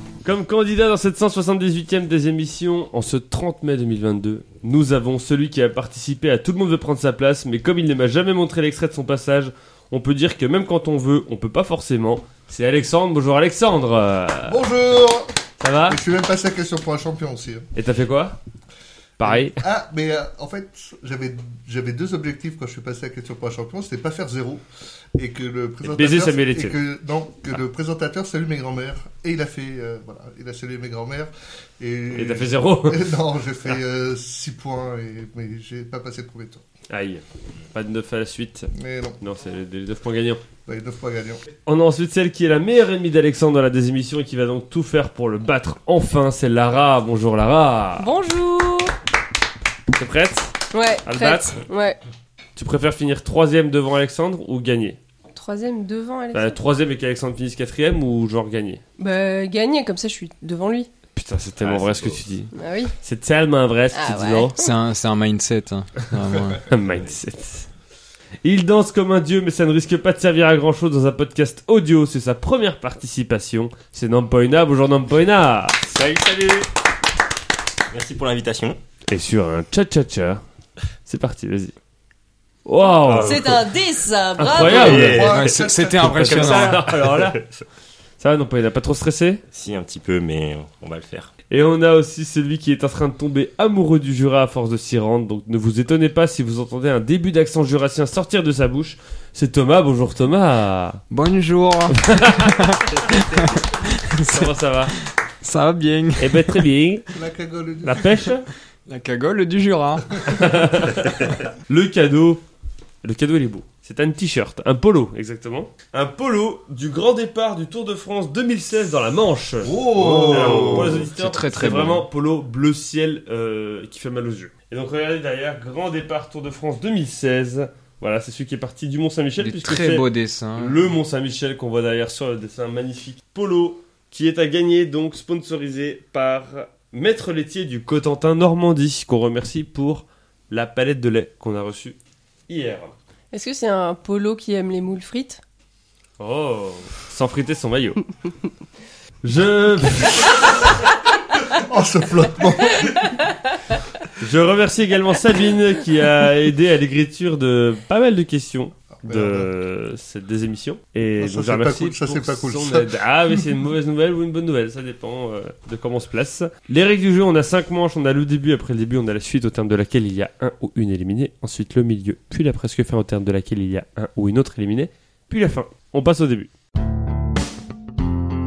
Comme candidat dans cette 178e des émissions, en ce 30 mai 2022, nous avons celui qui a participé à Tout le monde veut prendre sa place, mais comme il ne m'a jamais montré l'extrait de son passage, on peut dire que même quand on veut, on peut pas forcément. C'est Alexandre, bonjour Alexandre Euh, Bonjour Ça va Je suis même passé à la question pour un champion aussi. hein. Et t'as fait quoi Pareil Ah, mais euh, en fait, j'avais j'avais deux objectifs quand je suis passé à la question pour un champion, c'était pas faire zéro et que le présentateur baiser Samuel et Etienne. Ah. que non, que le présentateur salue mes grands-mères et il a fait euh, voilà, il a salué mes grands-mères et Et t'as fait zéro non, j'ai fait 6 points et mais j'ai pas passé le premier tour. Aïe. Pas de 9 à la suite. Mais non, Non, c'est les 9 points gagnants. bah, 9 points gagnants. On a ensuite celle qui est la meilleure ennemie d'Alexandre dans la désémission et qui va donc tout faire pour le battre enfin, c'est Lara. Bonjour Lara. Bonjour T'es prête Ouais, À le prête. Ouais. Tu préfères finir troisième devant Alexandre ou gagner Troisième devant Alexandre. Bah, Troisième et qu'Alexandre finisse quatrième ou genre gagner Bah, gagner, comme ça je suis devant lui. Putain, c'est tellement Ah, vrai ce c'est que beau. tu dis. Ah oui. C'est tellement vrai ce que Ah tu ouais. dis, non C'est un, c'est un mindset. hein. Vraiment, hein. Mindset. Il danse comme un dieu, mais ça ne risque pas de servir à grand chose dans un podcast audio. C'est sa première participation. C'est Nampoina. Bonjour Nampoina. Salut, salut Merci pour l'invitation. Et sur un cha-cha-cha. Ah, C'est parti, vas-y. Waouh! C'est un 10, Incroyable. Yeah. Trois, Ouais, quatre, c'est- C'était quatre, impressionnant. hein. Alors, alors là, ça va, non, pas, il a pas trop stressé. Si, un petit peu, mais on va le faire. Et on a aussi celui qui est en train de tomber amoureux du Jura à force de s'y rendre. Donc ne vous étonnez pas si vous entendez un début d'accent jurassien sortir de sa bouche. C'est Thomas. Bonjour Thomas. Bonjour, Comment ça va? ça va bien Eh ben très bien. La cagole du... La pêche? La cagole du Jura. Le cadeau. Le cadeau, il est beau. C'est un t-shirt, un polo, exactement. Un polo du grand départ du Tour de France 2016 dans la Manche. Oh, Alors, pour les auditeurs, C'est très, très c'est bon. vraiment polo bleu ciel euh, qui fait mal aux yeux. Et donc regardez derrière, grand départ Tour de France 2016. Voilà, c'est celui qui est parti du Mont Saint-Michel. Des puisque très c'est beaux dessins. Le Mont Saint-Michel qu'on voit derrière sur le dessin magnifique. Polo qui est à gagner, donc sponsorisé par Maître Laitier du Cotentin Normandie, qu'on remercie pour la palette de lait qu'on a reçue hier. Est-ce que c'est un polo qui aime les moules frites Oh Sans friter son maillot. Je oh, ce flottement Je remercie également Sabine qui a aidé à l'écriture de pas mal de questions de cette des émissions et ben donc, Ah, ça, je c'est la pas remercie cool, ça, pour c'est pas cool, son ça. aide. ah mais c'est une mauvaise nouvelle ou une bonne nouvelle ça dépend euh, de comment on se place les règles du jeu on a cinq manches on a le début après le début on a la suite au terme de laquelle il y a un ou une éliminée ensuite le milieu puis la presque fin au terme de laquelle il y a un ou une autre éliminée puis la fin on passe au début